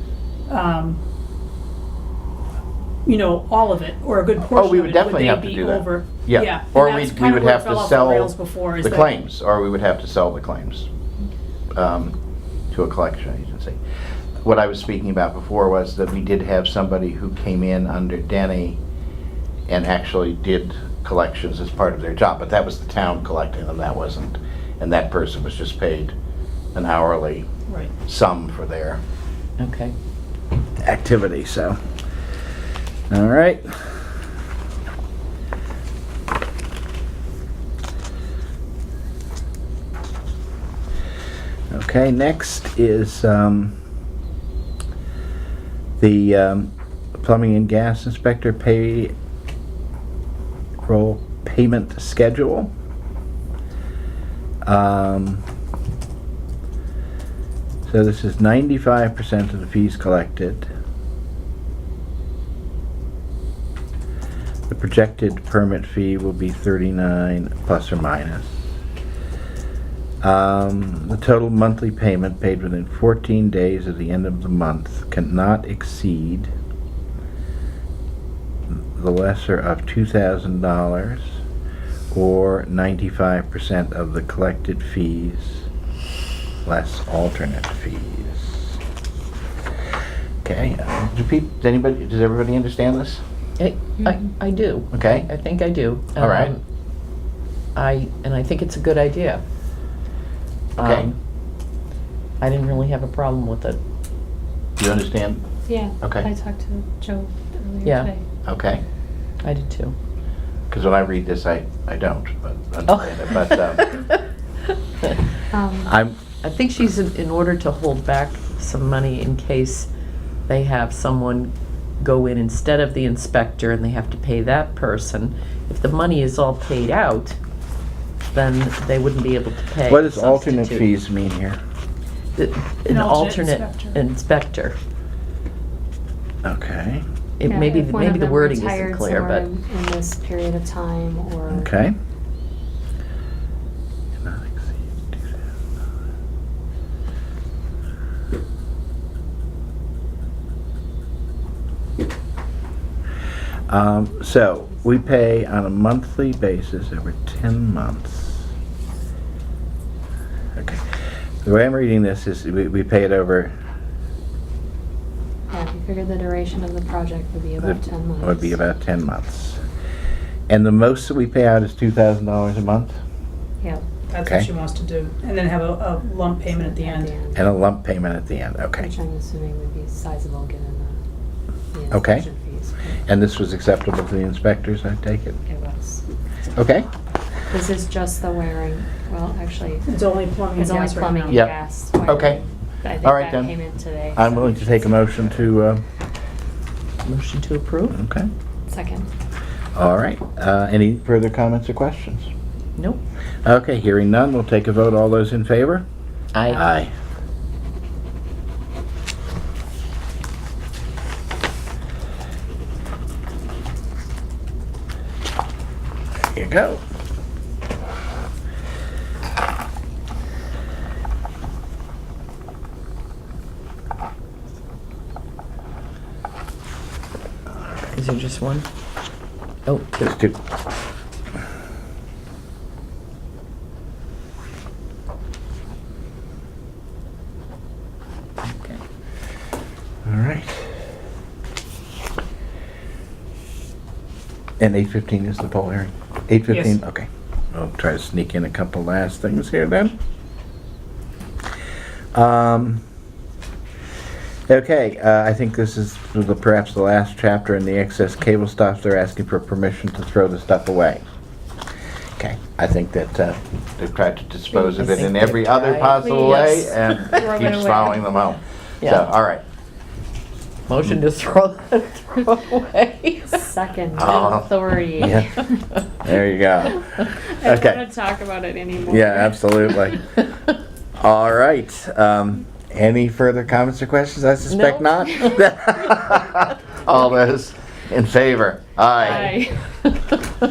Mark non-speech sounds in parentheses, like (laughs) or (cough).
um, you know, all of it, or a good Oh, portion we of would it, would definitely they have to be do that. over? Yeah, and or that's we, we kinda would where it have fell to off the sell rails before, is the that- claims, or we would have to sell the claims um, to a collection agency. What I was speaking about before was that we did have somebody who came in under Denny and actually did collections as part of their job, but that was the town collecting them, that wasn't. And that person was just paid an hourly Right. sum for their Okay. activity, so. All right. Okay, next is um, the um, plumbing and gas inspector pay roll payment schedule. Um, so this is ninety-five percent of the fees collected. The projected permit fee will be thirty-nine plus or minus. Um, the total monthly payment paid within fourteen days of the end of the month cannot exceed the lesser of two thousand dollars or ninety-five percent of the collected fees less alternate fees. Okay, uh, do people, does anybody, does everybody understand this? I, I, I do. Okay. I think I do. All right. Um, I, and I think it's a good idea. Okay. Um, I didn't really have a problem with it. Do you understand? Yeah. Okay. I talked to Joe earlier Yeah. today. Okay, I did too. because when I read this, I, I don't, but, understand Oh. it, Oh. (laughs) but, um, (laughs) Um, I'm, I think she's in, in order to hold back some money in case they have someone go in instead of the inspector and they have to pay that person. If the money is all paid out, then they wouldn't be able to pay. what does a alternate substitute. fees mean here? The- An An alternate alternate inspector. inspector. Okay, It yeah, maybe, if one maybe of the them wording isn't retired clear, somewhere but. In in this period of time, or. okay. Cannot exceed $2,000. Um, so, we pay on a monthly basis over ten months. Okay, the way I'm reading this is we, we pay it over. Yeah, if you figured the duration of the project would be the- about ten months. Would be about ten months. And the most that we pay out is two thousand dollars a month Yeah. That's Okay. what she wants to do, and then have a, a lump payment at the end. and a lump payment at the end, okay. Which I'm assuming would be sizable, given the. the Okay. inspection fees. And this was acceptable to the inspectors, I take it? It was. Okay? This is just the wearing, well, actually, It's only plumbing and it's only gas right now. plumbing and Yep. gas. Okay. wiring. I think All right, that then. came in today. I'm so- willing to take a motion to, uh, Motion to approve? okay, Second. all right. Uh, Any further comments or questions? Nope. Okay, hearing none, we'll take a vote. All those in favor? I, Aye. Here you go. is there just one? Oh, two. Just two. Okay. All right. And eight fifteen is the poll hearing? Eight fifteen, Yes. okay. I'll try to sneak in a couple last things here then. Um, Okay, uh, I think this is the- perhaps the last chapter in the excess cable stuff. They're asking for permission to throw the stuff away. Okay, I think that uh, they've tried to dispose of I it in think every they've other tried. possible way (laughs) Yes. and Throw it keeps away. following them out. So, Yeah. all right. Motion to throw, (laughs) throw away. Second. (laughs) Oh, Authority. yeah. There you go. I Okay. don't want to talk about it anymore. Yeah, (laughs) absolutely. (laughs) All right. Um, any further comments or questions? I suspect No. (laughs) not. (laughs) All those in favor? Aye. Aye.